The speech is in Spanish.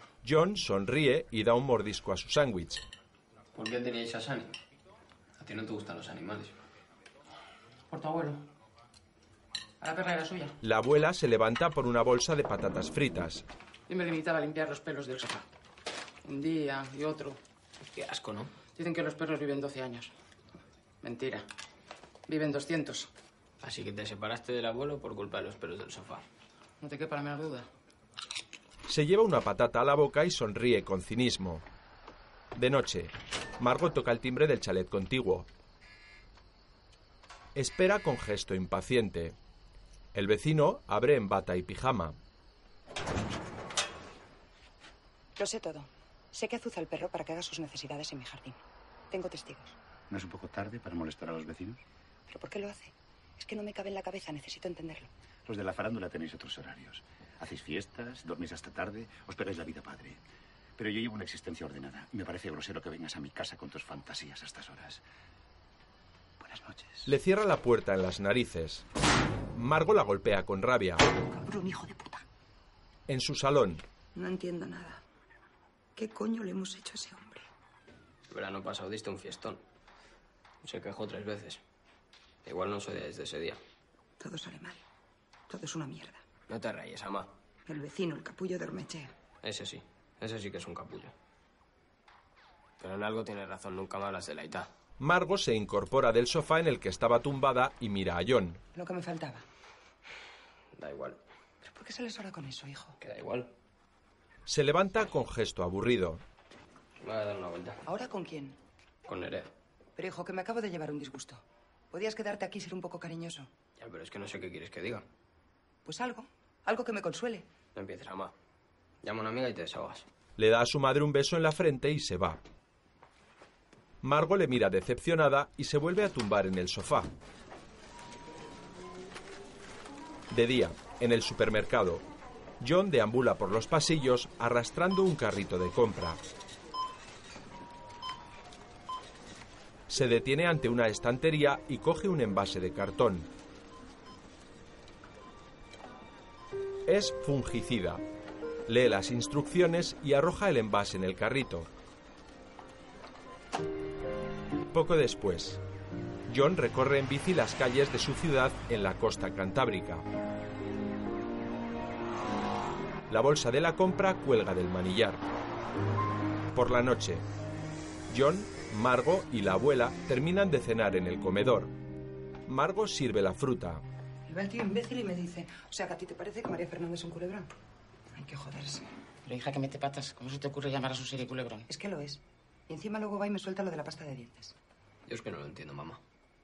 John sonríe y da un mordisco a su sándwich. ¿Por qué teníais a Sani? A ti no te gustan los animales. Por tu abuelo. A la perra era suya. La abuela se levanta por una bolsa de patatas fritas. Yo me limitaba a limpiar los pelos del sofá. Un día y otro. Qué asco, ¿no? Dicen que los perros viven 12 años. Mentira. Viven 200. Así que te separaste del abuelo por culpa de los pelos del sofá. No te quepa la menor duda. Se lleva una patata a la boca y sonríe con cinismo. De noche, Margot toca el timbre del chalet contiguo. Espera con gesto impaciente. El vecino abre en bata y pijama. Lo sé todo. Sé que azuza al perro para que haga sus necesidades en mi jardín. Tengo testigos. ¿No es un poco tarde para molestar a los vecinos? ¿Pero por qué lo hace? Es que no me cabe en la cabeza, necesito entenderlo. Los de la farándula tenéis otros horarios. Hacéis fiestas, dormís hasta tarde, os pegáis la vida padre. Pero yo llevo una existencia ordenada. Me parece grosero que vengas a mi casa con tus fantasías a estas horas. Buenas noches. Le cierra la puerta en las narices. Margo la golpea con rabia. Cabrón, hijo de puta. En su salón, No entiendo nada. ¿Qué coño le hemos hecho a ese hombre? El verano pasado diste un fiestón. Se quejó tres veces. Igual no soy desde ese día. Todo sale mal. Todo es una mierda. No te rayes, ama. El vecino, el capullo de Ormechea. Ese sí. Ese sí que es un capullo. Pero en algo tienes razón. Nunca me hablas de la Itá. Margo se incorpora del sofá en el que estaba tumbada y mira a John. Lo que me faltaba. Da igual. ¿Pero por qué sales ahora con eso, hijo? Que da igual. Se levanta con gesto aburrido. Me voy a dar una vuelta. ¿Ahora con quién? Con Nerea. Pero hijo, que me acabo de llevar un disgusto. Podías quedarte aquí y ser un poco cariñoso. Ya, pero es que no sé qué quieres que diga. Pues algo, algo que me consuele. No empieces, mamá. Llama a una amiga y te desahogas. Le da a su madre un beso en la frente y se va. Margo le mira decepcionada y se vuelve a tumbar en el sofá. De día, en el supermercado, John deambula por los pasillos arrastrando un carrito de compra. Se detiene ante una estantería y coge un envase de cartón. Es fungicida. Lee las instrucciones y arroja el envase en el carrito. Poco después, John recorre en bici las calles de su ciudad en la costa cantábrica. La bolsa de la compra cuelga del manillar. Por la noche, John, Margo y la abuela terminan de cenar en el comedor. Margo sirve la fruta. Y va el tío imbécil y me dice, o sea, que a ti te parece que María Fernández es un culebrón. Hay que joderse. Pero hija, que mete patas. ¿Cómo se te ocurre llamar a su serie culebrón? Es que lo es. Y encima luego va y me suelta lo de la pasta de dientes. Yo es que no lo entiendo, mamá.